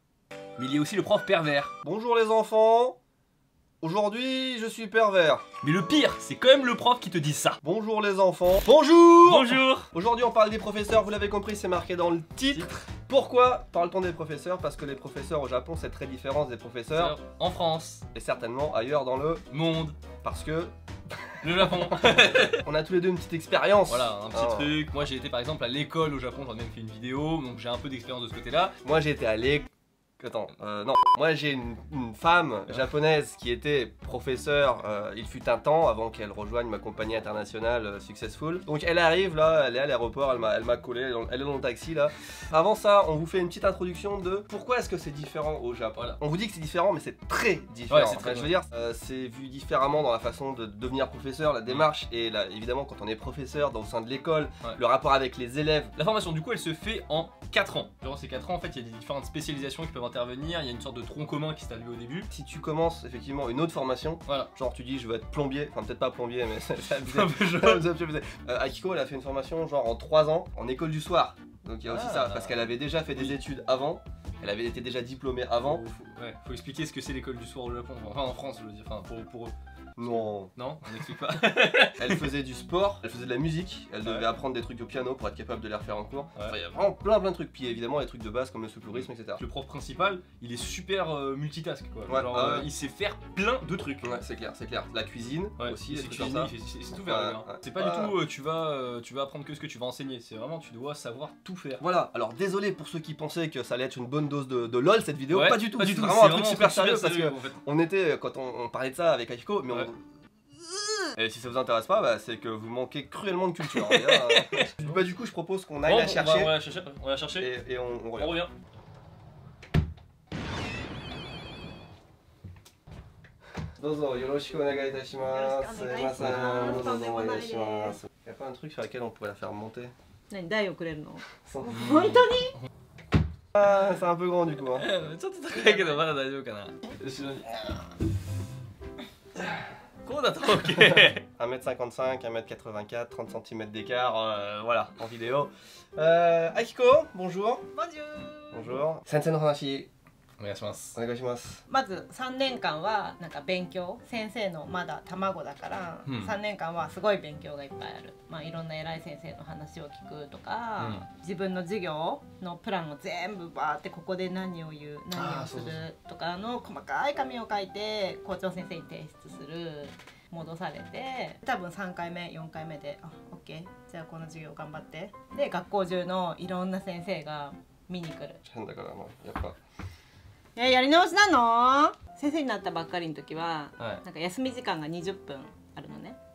mais il y a aussi le prof pervers. Bonjour les enfants, aujourd'hui je suis pervers. Mais le pire, c'est quand même le prof qui te dit ça. Bonjour les enfants. Bonjour Bonjour Aujourd'hui on parle des professeurs, vous l'avez compris, c'est marqué dans le titre. Pourquoi parle-t-on des professeurs? Parce que les professeurs au Japon c'est très différent des professeurs En France, et certainement ailleurs dans le... monde, Parce que le Japon. on a tous les deux une petite expérience. voilà, un petit Ah. truc. Moi, j'ai été par exemple à l'école au Japon, j'en ai même fait une vidéo, donc j'ai un peu d'expérience de ce côté-là. Moi j'ai été à l'école. Attends, euh, non. Moi j'ai une, une femme japonaise qui était professeure, euh, il fut un temps avant qu'elle rejoigne ma compagnie internationale euh, Successful. Donc elle arrive là, elle est à l'aéroport, elle m'a collé, elle est dans- elle est dans le taxi là. Avant ça, on vous fait une petite introduction de pourquoi est-ce que c'est différent au Japon. Voilà. On vous dit que c'est différent, mais c'est très différent. Ouais, c'est très je veux dire, c'est vu différemment dans la façon de devenir professeur, la démarche, et là, évidemment quand on est professeur dans le sein de l'école, Ouais. le rapport avec les élèves. La formation, du coup, elle se fait en 4 ans. Durant ces 4 ans, en fait, il y a des différentes spécialisations qui peuvent intervenir. Il y a une sorte de tronc commun qui s'établit au début. Si tu commences effectivement une autre formation, Voilà. Genre tu dis je veux être plombier, enfin peut-être pas plombier mais. C'est abusé. Euh, Akiko elle a fait une formation genre en 3 ans en école du soir. Donc il y a aussi Ah. ça, parce qu'elle avait déjà fait des études avant, elle avait été déjà diplômée avant. Faut, faut- ouais, faut expliquer ce que c'est l'école du soir au Japon. Enfin, en France, je veux dire. Enfin, pour, pour eux. Non. Non, on n'explique pas. Elle faisait du sport, elle faisait de la musique, elle devait Ouais. apprendre des trucs au piano pour être capable de les refaire en cours. Ouais. Enfin il y a vraiment plein plein de trucs. Puis évidemment les trucs de base comme le secourisme, etc. Le prof principal, il est super euh, multitask quoi. Ouais, Genre, ouais, euh, il sait faire plein de trucs. Ouais c'est clair, c'est clair. La cuisine aussi, c'est tout faire. C'est pas du tout, euh, tu vas, tu vas apprendre que ce que tu vas enseigner. C'est vraiment, tu dois savoir tout faire. Voilà, alors désolé pour ceux qui pensaient que ça allait être une bonne dose de, de LOL cette vidéo, pas du tout, Pas du c'est tout. vraiment c'est un truc super sérieux parce que en fait. On était, quand on, on parlait de ça avec Akiko, mais ouais. Et si ça vous intéresse pas, bah, c'est que vous manquez cruellement de culture. hein, hein. bah, du coup, je propose qu'on aille bon, la chercher. On va, on va, la chercher, on va la chercher. Et, et on, on, revient. On revient. Pas un truc sur lequel on pourrait la faire monter? Ah, c'est un peu grand du coup. Hein. 1m55, 1m84, 30 cm d'écart, euh, voilà, en vidéo. Euh, Akiko, bonjour. Bonjour. Bonjour. Sensei no お願いします。お願いします。まず3年間はなんか勉強先生のまだ卵だから、うん。3年間はすごい勉強がいっぱいある、まあ、いろんな偉い先生の話を聞くとか、自分の授業のプランを全部バーってここで何を言う何をするとかの細かい紙を書いて校長先生に提出する戻されて多分3回目4回目で「あオッケーじゃあこの授業頑張って」で学校中のいろんな先生が見に来る。変だから、まあ、やっぱ。えやり直しなの？先生になったばっかりの時は、はい。なんか休み時間が20分あるのね。